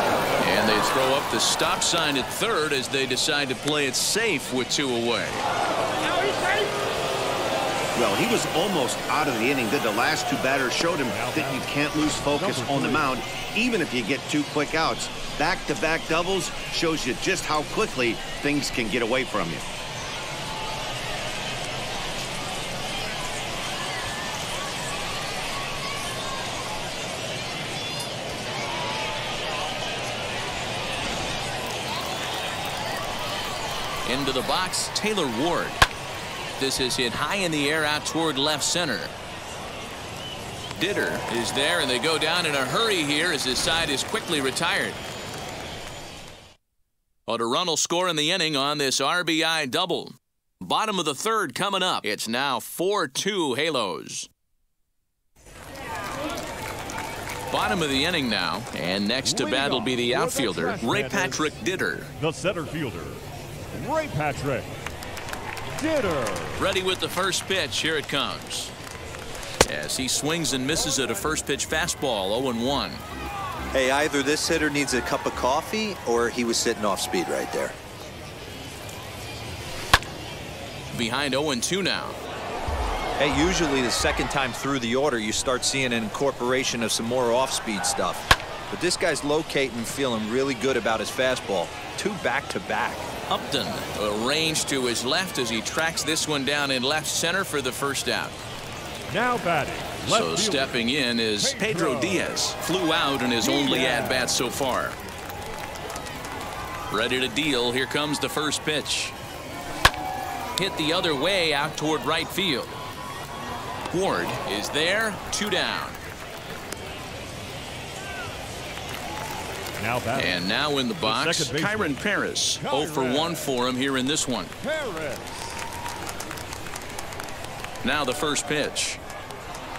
And they throw up the stop sign at third as they decide to play it safe with two away. Well, he was almost out of the inning. Did the last two batters showed him that you can't lose focus on the mound, even if you get two quick outs. Back-to-back doubles shows you just how quickly things can get away from you. Into the box, Taylor Ward. This is hit high in the air out toward left center. Didder is there, and they go down in a hurry here as his side is quickly retired. A run will score in the inning on this RBI double. Bottom of the third coming up. It's now 4-2 Halos. Bottom of the inning now, and next to bat will be the outfielder, Ray Patrick Didder. The center fielder, Ray Patrick Didder. Ready with the first pitch. Here it comes. As he swings and misses at a first pitch fastball, 0-1. Hey, either this hitter needs a cup of coffee or he was sitting off speed right there. Behind 0-2 now. Hey, usually the second time through the order, you start seeing an incorporation of some more off-speed stuff. But this guy's locating, feeling really good about his fastball. Two back-to-back. -back. Upton range to his left as he tracks this one down in left center for the first out. Now batting. so stepping in is Pedro, Diaz. Flew out in his only at-bat so far. Ready to deal. Here comes the first pitch. Hit the other way out toward right field. Ward is there, two down. Now batting. And now in the box, the Kyren Paris. 0 for 1 for him here in this one. Paris. Now the first pitch.